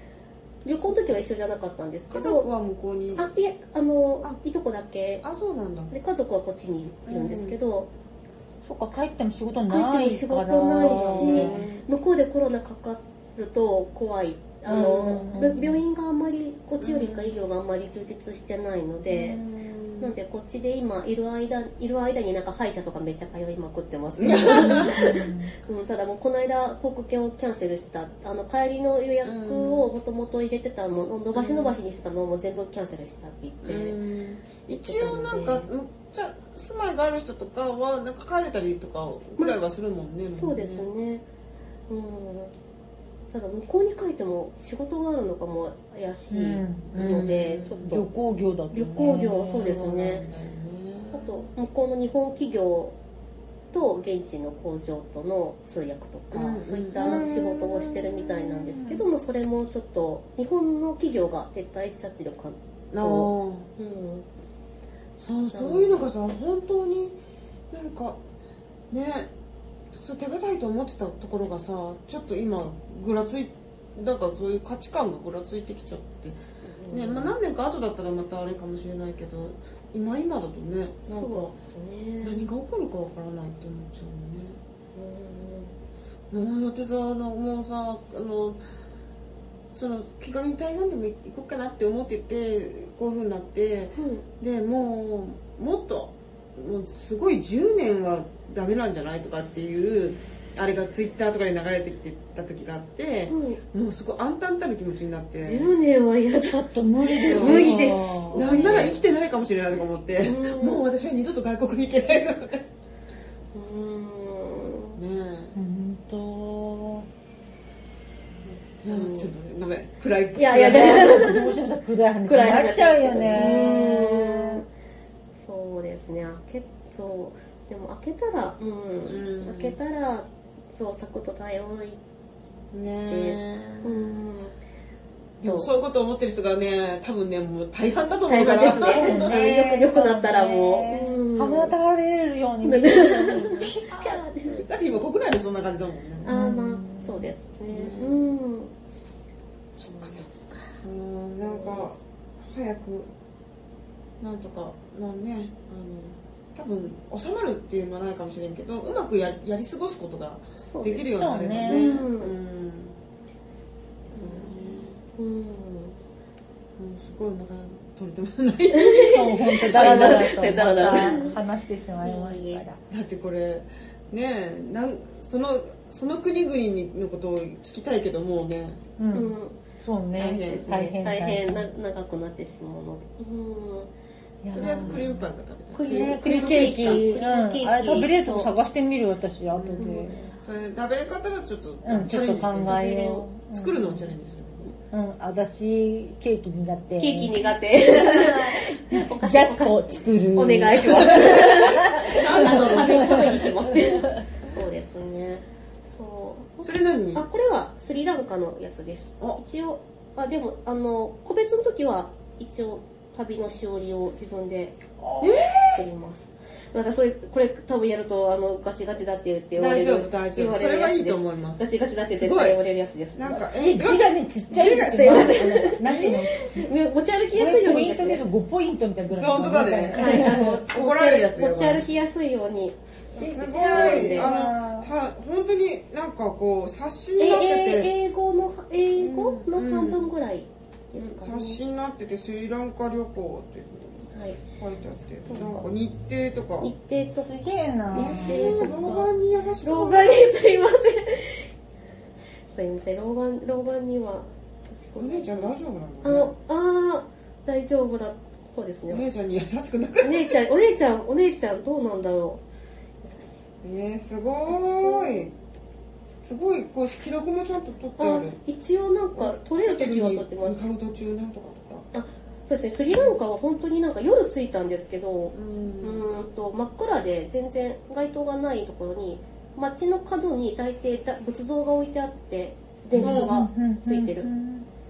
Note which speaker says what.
Speaker 1: 旅行の時は一緒じゃなかったんですけ
Speaker 2: 家
Speaker 1: ど
Speaker 2: 族、は向こうに。
Speaker 1: あ、いえ、あの
Speaker 2: あ、
Speaker 1: いとこだけ、
Speaker 2: あ、そうなんだ。
Speaker 1: で、家族はこっちにいるんですけど、
Speaker 3: そっか、帰っても仕事
Speaker 1: 帰っ
Speaker 3: な
Speaker 1: ても
Speaker 3: い
Speaker 1: 仕
Speaker 3: か
Speaker 1: 事
Speaker 3: ら。
Speaker 1: ない
Speaker 2: ね
Speaker 1: し、向こうでコロナかかると怖い。あの
Speaker 3: うんうんう、ん
Speaker 1: 病院があんまり、こっちよりか医療があんまり充実してないので、なんでこっちで今いる間、いる間になんか歯医者とかめっちゃ通いまくってますけど、うん、ただもうこの間航空券をキャンセルした、あの帰りの予約をもともと入れてたのを伸ばし伸ばしにしてたのをもう全部キャンセルしたって言って、
Speaker 2: うん一応なんか、むじゃ住まいがある人とかは、なんか帰れたりとかぐらいはするもんね。
Speaker 1: そうですね。うん。ただ向こうに書いても仕事があるのかも怪しいので、
Speaker 2: うん
Speaker 1: ちょ
Speaker 3: 旅
Speaker 1: っと。
Speaker 3: 行業だと、ね。
Speaker 1: 旅行業、そうです
Speaker 2: そうなんだよ
Speaker 1: ね。
Speaker 2: ね。
Speaker 1: あと、向こうの日本企業と現地の工場との通訳とか、
Speaker 2: うん
Speaker 1: そういった仕事をしてるみたいなんですけども、それもちょっと日本の企業が撤退しちゃってるか、
Speaker 2: なあ
Speaker 1: うん、
Speaker 2: そうそういうのがさ本当になんかねそう手堅いと思ってたところがさちょっと今ぐらついなんかそういう価値観がぐらついてきちゃって、ねまあ、何年か後だったらまたあれかもしれないけど今今だとねなん
Speaker 1: そ
Speaker 2: か
Speaker 1: うですね。
Speaker 2: 何が起こるかわからないって思っちゃうよね。
Speaker 1: うん
Speaker 2: もう私さあのもうさあのその気軽に台湾でも行こうかなって思っててこういう風になってでもうもっともうすごい10年はダメなんじゃないとかっていうあれがツイッターとかで流れてきてた時があって、
Speaker 1: うん
Speaker 2: もうすごい暗淡たる気持ちになって
Speaker 1: 10年は嫌だ。
Speaker 3: ちょっと無理ですよ。
Speaker 1: 無理です
Speaker 2: なんなら生きてないかもしれないとか思って、
Speaker 1: うん
Speaker 2: もう私は二度と外国に行けないの ね
Speaker 1: う
Speaker 2: え
Speaker 1: ん
Speaker 3: 本当。
Speaker 2: ちょっとごめん暗い
Speaker 1: いやいや、でも、
Speaker 3: どうしてもさ、暗い話に
Speaker 1: 暗い話
Speaker 3: なっちゃうよ
Speaker 1: う
Speaker 3: ね
Speaker 1: ん。そうですね、開け、そう、でも開けたら、うん、
Speaker 2: うん
Speaker 1: 開けたら、そう、サクッと対応行っ
Speaker 2: ね
Speaker 1: て、うん、
Speaker 2: でもそういうことを思ってる人がね、多分ね、もう大半だと思
Speaker 1: 対
Speaker 2: うか
Speaker 1: 応
Speaker 2: ら。
Speaker 1: ですね。
Speaker 3: そう
Speaker 1: うんよく、よくなったらもう、うん
Speaker 3: 鼻垂れるように見て
Speaker 2: だって今国内でそんな感じだもんね。
Speaker 1: ああ、まあ、そうですね。うん。
Speaker 2: そっかそっか。うん、なんか、早く、なんとか、なんね、あの、多分収まるっていうのはないかもしれんけど、うまくややり過ごすことが
Speaker 1: そう
Speaker 2: で
Speaker 1: です
Speaker 2: きるようになればね。
Speaker 3: そうね
Speaker 2: うん
Speaker 1: うん。
Speaker 2: うんすごいまた取り留めない。
Speaker 3: そう、本当だらだらと
Speaker 1: だらだら
Speaker 3: また話してしまいましたから。
Speaker 2: だってこれねえなんそのその国々のことを聞きたいけどもうね
Speaker 3: う、
Speaker 1: うんん
Speaker 3: そう
Speaker 2: 大
Speaker 3: ね
Speaker 2: 変、
Speaker 3: 大変。
Speaker 1: 大変な長くなってしまうので。うん
Speaker 3: いや
Speaker 2: とりあえずクリームパンが食べたい
Speaker 1: クリ
Speaker 3: ね
Speaker 1: ー
Speaker 3: クリームケーキ、
Speaker 1: ク
Speaker 3: う
Speaker 1: リームケーキ
Speaker 3: ん、あれ食べれるとこ探してみる私、後で。
Speaker 2: それ食べれ方はちょっと
Speaker 3: うん、ちょっと考えよう。
Speaker 2: 作るのをチャレンジする
Speaker 3: うん、あだし、ケーキ苦手。
Speaker 1: ケーキ苦手。
Speaker 3: ジャスコ作る。
Speaker 1: お願いします。あの、食べ食べに行きますね。そうですね。そう。
Speaker 2: それ何
Speaker 1: あ、これはスリランカのやつです
Speaker 2: あ。
Speaker 1: 一応、あ、でも、あの、個別の時は、一応、旅のしおりを自分で作ります。またそういう、これ多分やると、あの、ガチガチだって言って言われ
Speaker 2: 大
Speaker 1: る。
Speaker 2: 丈夫大丈
Speaker 1: 言
Speaker 2: 夫
Speaker 1: わ
Speaker 2: そ
Speaker 1: る
Speaker 2: れ
Speaker 1: や
Speaker 2: は
Speaker 1: つ
Speaker 2: いい
Speaker 1: で
Speaker 2: と
Speaker 1: す
Speaker 2: 思います
Speaker 1: ガチガチだって
Speaker 2: す
Speaker 1: 絶
Speaker 2: ごい
Speaker 1: 対言われるやつです。
Speaker 2: なんかえ
Speaker 3: え、字がね、ちっちゃいんですよ。なんていうの
Speaker 1: 持ち歩き
Speaker 3: こ
Speaker 1: やすい
Speaker 3: れ
Speaker 1: よう
Speaker 3: ポ
Speaker 1: に
Speaker 3: イ
Speaker 1: で
Speaker 3: ン
Speaker 1: す
Speaker 3: ト
Speaker 1: ね
Speaker 3: で。5ポイントみたいなグラフ
Speaker 2: 本当だね
Speaker 1: はい、あの、
Speaker 2: 怒られるやつだよ
Speaker 1: 持ち歩きやすいように。
Speaker 2: すご
Speaker 1: ちゃいん
Speaker 2: い
Speaker 1: で
Speaker 2: あのた本当になんかこう冊子
Speaker 1: え
Speaker 2: になってて
Speaker 1: 英語の、英語の半分ぐらいですかね。
Speaker 2: 冊子になっててスリランカ旅行って
Speaker 1: はい。
Speaker 2: 書いてあってなんか日程とか
Speaker 1: 日程と、
Speaker 3: すげえな
Speaker 2: えー老眼に優しく
Speaker 1: 老眼にすいません。すいません、老眼、老眼には、
Speaker 2: お
Speaker 1: 確か
Speaker 2: 姉
Speaker 1: に。
Speaker 2: ちゃん大丈夫な
Speaker 1: あ
Speaker 2: の
Speaker 1: の、あー、大丈夫だ。そうです
Speaker 2: お
Speaker 1: ね。
Speaker 2: 姉ちゃんに優しくなく
Speaker 1: お姉ちゃん、お姉ちゃん、お姉ちゃんどうなんだろう。優しい
Speaker 2: えー、すごーいすごいこう記録もちゃんと取ってあ
Speaker 1: あ
Speaker 2: る、
Speaker 1: 一応なんか、取れる時は取ってます
Speaker 2: 向。かう途中なんとかとか
Speaker 1: あ、そうですね、スリランカは本当になんか夜着いたんですけど、うーんと真っ暗で全然街灯がないところに街の角に大抵だ仏像が置いてあって電飾がついてる、